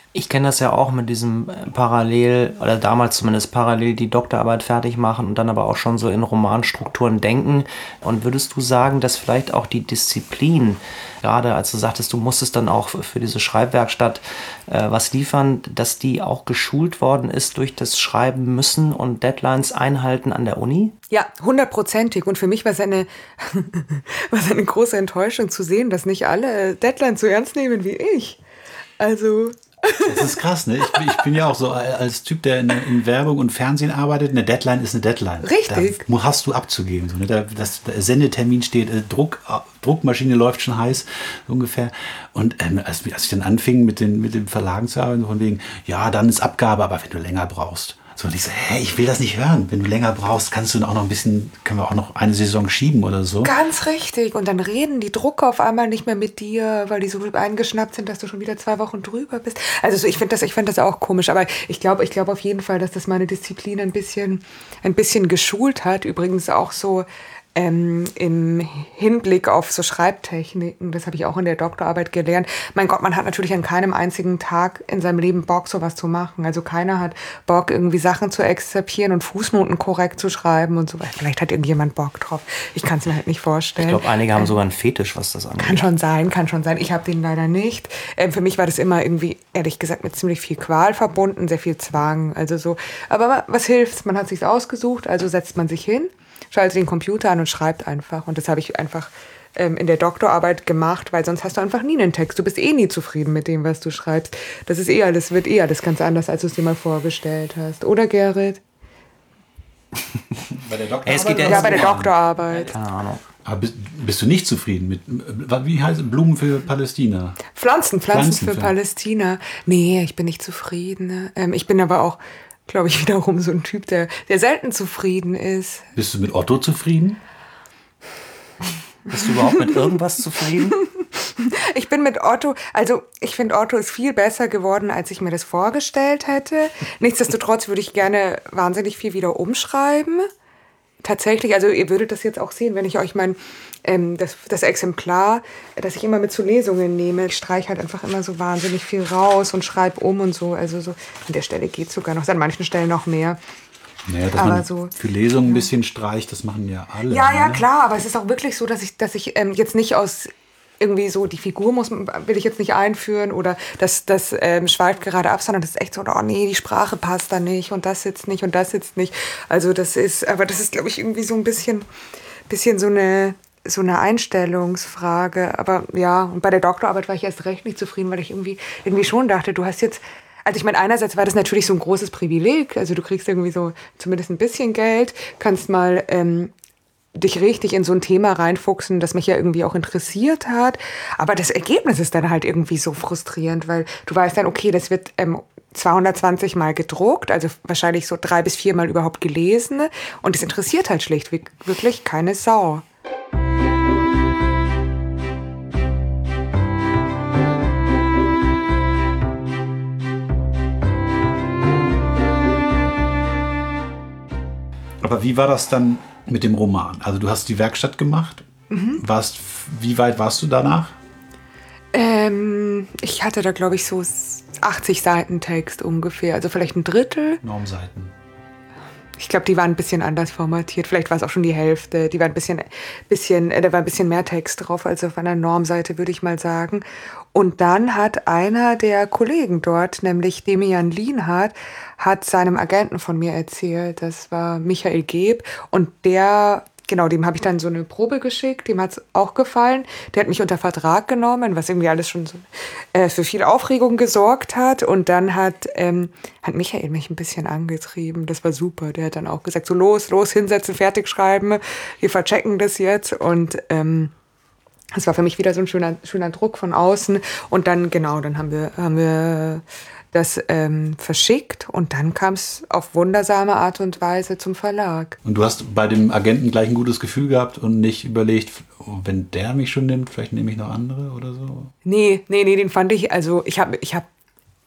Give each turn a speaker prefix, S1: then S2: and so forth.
S1: Ich kenne das ja auch mit diesem äh, parallel, oder damals zumindest parallel die Doktorarbeit fertig machen und dann aber auch schon so in Romanstrukturen denken. Und würdest du sagen, dass vielleicht auch die Disziplin, gerade als du sagtest, du musstest dann auch für diese Schreibwerkstatt äh, was liefern, dass die auch geschult worden ist durch das Schreiben müssen und Deadlines einhalten an der Uni?
S2: Ja, hundertprozentig. Und für mich war es eine, eine große Enttäuschung zu sehen, dass nicht alle Deadlines so ernst nehmen wie ich. Also
S3: das ist krass, ne? Ich, ich, bin ja auch so als Typ, der in, in, Werbung und Fernsehen arbeitet. Eine Deadline ist eine Deadline.
S2: Richtig.
S3: Da hast du abzugeben. So, ne? der, das, der Sendetermin steht, äh, Druck, Druckmaschine läuft schon heiß, ungefähr. Und ähm, als, als, ich dann anfing, mit den, mit den Verlagen zu arbeiten, von wegen, ja, dann ist Abgabe, aber wenn du länger brauchst. So, und ich so, hä, ich will das nicht hören. Wenn du länger brauchst, kannst du auch noch ein bisschen, können wir auch noch eine Saison schieben oder so.
S2: Ganz richtig. Und dann reden die Drucker auf einmal nicht mehr mit dir, weil die so eingeschnappt sind, dass du schon wieder zwei Wochen drüber bist. Also so, ich finde das, ich finde das auch komisch. Aber ich glaube, ich glaube auf jeden Fall, dass das meine Disziplin ein bisschen, ein bisschen geschult hat. Übrigens auch so, ähm, im Hinblick auf so Schreibtechniken, das habe ich auch in der Doktorarbeit gelernt. Mein Gott, man hat natürlich an keinem einzigen Tag in seinem Leben Bock, sowas zu machen. Also keiner hat Bock, irgendwie Sachen zu exzipieren und Fußnoten korrekt zu schreiben und so weiter. Vielleicht hat irgendjemand Bock drauf. Ich kann es mir halt nicht vorstellen.
S1: Ich glaube, einige haben ähm, sogar einen Fetisch, was das angeht.
S2: Kann schon sein, kann schon sein. Ich habe den leider nicht. Ähm, für mich war das immer irgendwie, ehrlich gesagt, mit ziemlich viel Qual verbunden, sehr viel Zwang. Also so. Aber was hilft? Man hat sich ausgesucht, also setzt man sich hin schaltet den Computer an und schreibt einfach. Und das habe ich einfach ähm, in der Doktorarbeit gemacht, weil sonst hast du einfach nie einen Text. Du bist eh nie zufrieden mit dem, was du schreibst. Das ist eh alles, wird eh alles ganz anders, als du es dir mal vorgestellt hast. Oder, Gerrit?
S3: bei der Doktorarbeit?
S2: Ja, ja bei der Doktorarbeit.
S1: Keine Ahnung.
S3: Aber bist, bist, du nicht zufrieden mit, wie heißt es, Blumen für Palästina?
S2: Pflanzen, Pflanzen, Pflanzen für, für, Palästina. Nee, ich bin nicht zufrieden. Ähm, ich bin aber auch glaube ich, wiederum so ein Typ, der, der selten zufrieden ist.
S3: Bist du mit Otto zufrieden?
S1: Bist du überhaupt mit irgendwas zufrieden?
S2: Ich bin mit Otto, also ich finde, Otto ist viel besser geworden, als ich mir das vorgestellt hätte. Nichtsdestotrotz würde ich gerne wahnsinnig viel wieder umschreiben tatsächlich, also ihr würdet das jetzt auch sehen, wenn ich euch mein, ähm, das, das Exemplar, das ich immer mit zu Lesungen nehme, ich streiche halt einfach immer so wahnsinnig viel raus und schreibe um und so. Also so an der Stelle geht sogar noch, an manchen Stellen noch mehr.
S3: Naja, dass aber man so, für Lesungen ein bisschen streicht, das machen ja alle.
S2: Ja, ja, ne? klar, aber es ist auch wirklich so, dass ich, dass ich ähm, jetzt nicht aus irgendwie so, die Figur muss, will ich jetzt nicht einführen oder das, das ähm, schweift gerade ab, sondern das ist echt so, oh nee, die Sprache passt da nicht und das jetzt nicht und das jetzt nicht. Also das ist, aber das ist, glaube ich, irgendwie so ein bisschen, bisschen so eine, so eine Einstellungsfrage. Aber ja, und bei der Doktorarbeit war ich erst recht nicht zufrieden, weil ich irgendwie, irgendwie schon dachte, du hast jetzt, also ich meine, einerseits war das natürlich so ein großes Privileg. Also du kriegst irgendwie so zumindest ein bisschen Geld, kannst mal ähm, dich richtig in so ein Thema reinfuchsen, das mich ja irgendwie auch interessiert hat. Aber das Ergebnis ist dann halt irgendwie so frustrierend, weil du weißt dann, okay, das wird ähm, 220 Mal gedruckt, also wahrscheinlich so drei bis vier Mal überhaupt gelesen. Und es interessiert halt schlichtweg wirklich keine Sau.
S3: Aber wie war das dann mit dem Roman? Also du hast die Werkstatt gemacht. Mhm. Warst, wie weit warst du danach?
S2: Ähm, ich hatte da, glaube ich, so 80 Seiten Text ungefähr. Also vielleicht ein Drittel.
S3: Normseiten.
S2: Ich glaube, die waren ein bisschen anders formatiert. Vielleicht war es auch schon die Hälfte. Die war ein bisschen, bisschen, äh, da war ein bisschen mehr Text drauf als auf einer Normseite, würde ich mal sagen. Und dann hat einer der Kollegen dort, nämlich Demian Lienhardt, hat seinem Agenten von mir erzählt. Das war Michael Geb. Und der genau, dem habe ich dann so eine Probe geschickt, dem hat es auch gefallen. Der hat mich unter Vertrag genommen, was irgendwie alles schon so, äh, für viel Aufregung gesorgt hat. Und dann hat, ähm, hat Michael mich ein bisschen angetrieben. Das war super. Der hat dann auch gesagt, so los, los, hinsetzen, fertig schreiben. Wir verchecken das jetzt. Und ähm, das war für mich wieder so ein schöner, schöner Druck von außen. Und dann, genau, dann haben wir, haben wir das ähm, verschickt und dann kam es auf wundersame Art und Weise zum Verlag.
S3: Und du hast bei dem Agenten gleich ein gutes Gefühl gehabt und nicht überlegt, oh, wenn der mich schon nimmt, vielleicht nehme ich noch andere oder so?
S2: Nee, nee, nee, den fand ich, also ich habe ich hab